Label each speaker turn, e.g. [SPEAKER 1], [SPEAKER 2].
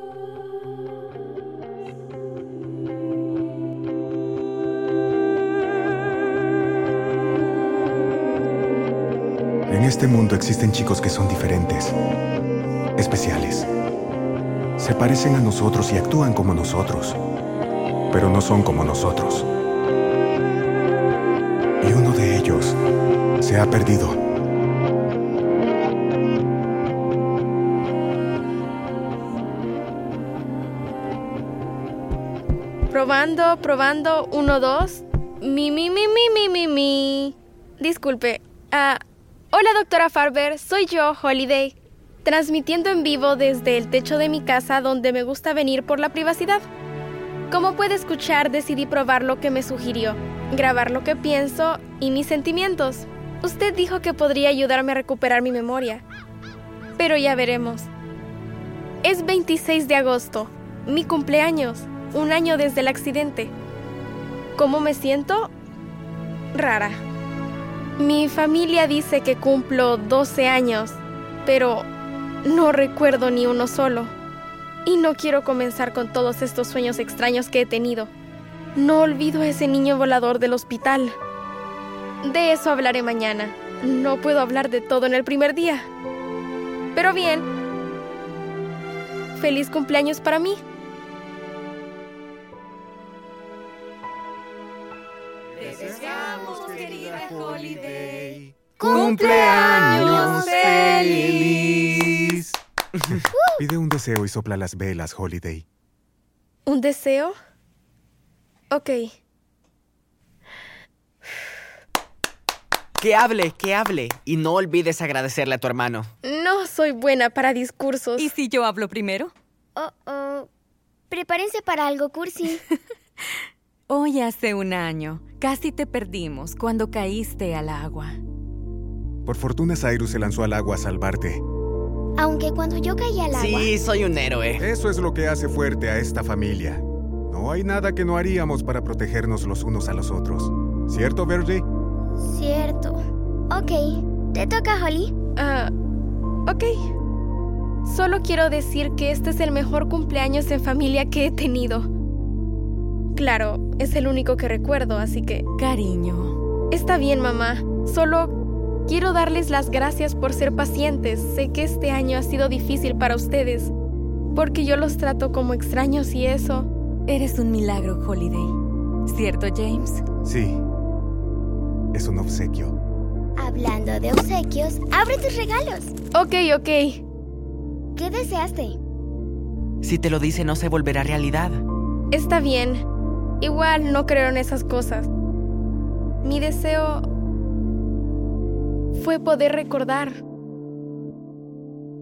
[SPEAKER 1] En este mundo existen chicos que son diferentes, especiales. Se parecen a nosotros y actúan como nosotros, pero no son como nosotros. Y uno de ellos se ha perdido.
[SPEAKER 2] Probando, probando, uno, dos. Mi, mi, mi, mi, mi, mi, mi. Disculpe. Ah, hola, doctora Farber. Soy yo, Holiday. Transmitiendo en vivo desde el techo de mi casa donde me gusta venir por la privacidad. Como puede escuchar, decidí probar lo que me sugirió, grabar lo que pienso y mis sentimientos. Usted dijo que podría ayudarme a recuperar mi memoria. Pero ya veremos. Es 26 de agosto, mi cumpleaños, un año desde el accidente. ¿Cómo me siento? Rara. Mi familia dice que cumplo 12 años, pero no recuerdo ni uno solo. Y no quiero comenzar con todos estos sueños extraños que he tenido. No olvido a ese niño volador del hospital. De eso hablaré mañana. No puedo hablar de todo en el primer día. Pero bien. Feliz cumpleaños para mí.
[SPEAKER 3] ¡Cumpleaños
[SPEAKER 1] feliz! Pide un deseo y sopla las velas, Holiday.
[SPEAKER 2] ¿Un deseo? Ok.
[SPEAKER 3] Que hable, que hable. Y no olvides agradecerle a tu hermano.
[SPEAKER 2] No soy buena para discursos.
[SPEAKER 4] ¿Y si yo hablo primero?
[SPEAKER 5] Oh, oh. Prepárense para algo cursi.
[SPEAKER 4] Hoy hace un año, casi te perdimos cuando caíste al agua.
[SPEAKER 1] Por fortuna, Cyrus se lanzó al agua a salvarte.
[SPEAKER 5] Aunque cuando yo caí al agua,
[SPEAKER 3] Sí, soy un héroe.
[SPEAKER 1] Eso es lo que hace fuerte a esta familia. No hay nada que no haríamos para protegernos los unos a los otros. ¿Cierto, Verdi?
[SPEAKER 5] cierto. Ok, te toca, Holly.
[SPEAKER 2] Ah, ok. Solo quiero decir que este es el mejor cumpleaños en familia que he tenido. Claro, es el único que recuerdo, así que...
[SPEAKER 4] Cariño,
[SPEAKER 2] Está bien, mamá. Solo quiero darles las gracias por ser pacientes. Sé que este año ha sido difícil para ustedes, porque yo los trato como extraños y eso.
[SPEAKER 4] eres un milagro, Holiday. ¿Cierto, James?
[SPEAKER 1] Sí. Es un obsequio.
[SPEAKER 5] Hablando de obsequios, abre tus regalos.
[SPEAKER 2] Ok, ok.
[SPEAKER 5] ¿Qué deseaste?
[SPEAKER 3] Si te lo dice, no se volverá realidad.
[SPEAKER 2] Está bien. Igual no creo en esas cosas. Mi deseo fue poder recordar.